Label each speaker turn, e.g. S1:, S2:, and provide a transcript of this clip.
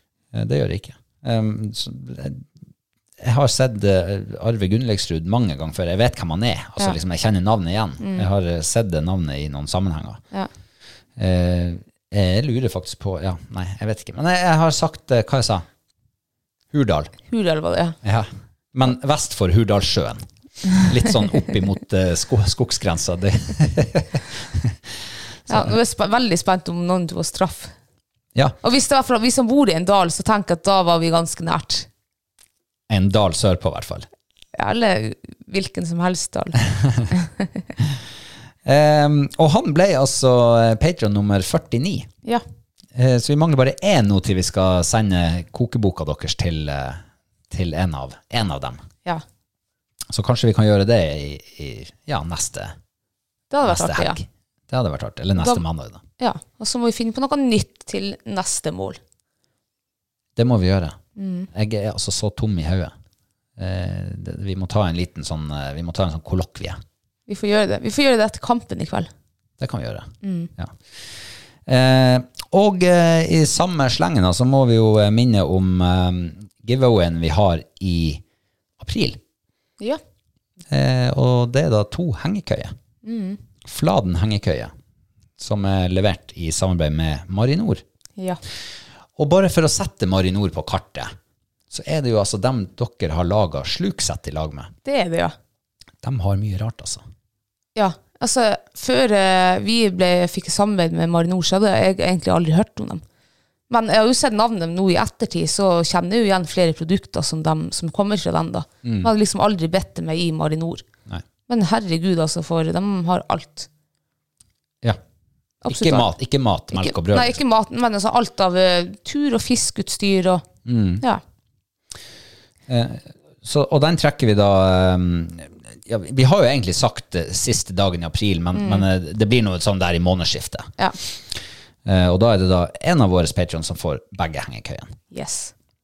S1: Eh, Det gjør jeg ikke. Um, så, jeg, jeg har sett eh, Arve Gunnleksrud mange ganger før. Jeg vet hvem han er. Altså,
S2: Ja. Mm.
S1: liksom, jeg kjenner navnet igjen. Jeg har eh, sett det navnet i noen sammenhenger.
S2: Ja.
S1: Eh, jeg lurer faktisk på Ja, nei, jeg vet ikke. Men jeg, jeg har sagt eh, hva jeg sa. Hurdal.
S2: Hurdal var det, ja.
S1: Ja. Men vest for Hurdalssjøen. Litt sånn opp imot eh, sko skogsgrensa. Det,
S2: ja nå er jeg sp veldig spent om noen til oss traff.
S1: ja,
S2: Og hvis det var fra vi som bor i en dal, så tenk at da var vi ganske nært.
S1: en dal sørpå, i hvert fall.
S2: Ja, Eller hvilken som helst dal.
S1: Ehm, og han ble altså patron nummer 49.
S2: Ja.
S1: Eh, så vi mangler bare én nå til vi skal sende kokeboka deres til, eh, til en, av, en av dem.
S2: ja.
S1: Så kanskje vi kan gjøre det i, i ja, neste,
S2: Det hadde vært
S1: neste
S2: artig, ja.
S1: helg. Det hadde vært artig. Eller neste
S2: Da-
S1: mandag. da.
S2: ja. Og så må vi finne på noe nytt til neste mål.
S1: Det må vi gjøre.
S2: Mm.
S1: Jeg er altså så tom i hodet. Eh, det- vi må ta en liten sånn eh, Vi må ta en sånn kollokvie.
S2: Vi får gjøre det Vi får gjøre det etter kampen i kveld.
S1: Det kan vi gjøre.
S2: Mm.
S1: Ja. Eh, og eh, i samme slengen da, så må vi jo eh, minne om eh, giveawayen vi har i april.
S2: Ja.
S1: Eh, og det er da to hengekøyer.
S2: Mm.
S1: Fladen hengekøye, som er levert i samarbeid med Marinor.
S2: Ja.
S1: Og bare for å sette Marinor på kartet, så er det jo altså dem dere har laga sluksett i lag med.
S2: Det er det, ja.
S1: De har mye rart, altså.
S2: Ja, altså før eh, vi ble, fikk samarbeid med Marinor, så hadde jeg egentlig aldri hørt om dem. Men jeg har jo sett navnet dem nå i ettertid, så kjenner jeg jo igjen flere produkter som, dem, som kommer fra dem da. Men jeg hadde liksom aldri bedt meg i Marinor.
S1: Mm. Nei.
S2: Men herregud altså, for de har alt.
S1: Ja. Ikke
S2: alt.
S1: mat, ikke mat, melk
S2: Ikke-
S1: og brød. liksom.
S2: Nei, ikke mat, men altså alt av eh, tur- og fiskeutstyr og,
S1: Mm.
S2: ja.
S1: Så, og den trekker vi da um, ja, Vi har jo egentlig sagt eh, siste dagen i april, men,
S2: Mm.
S1: men eh, det blir noe sånn der i månedsskiftet.
S2: ja.
S1: Eh, og da er det da en av våre patrons som får begge hengekøyene.
S2: Yes.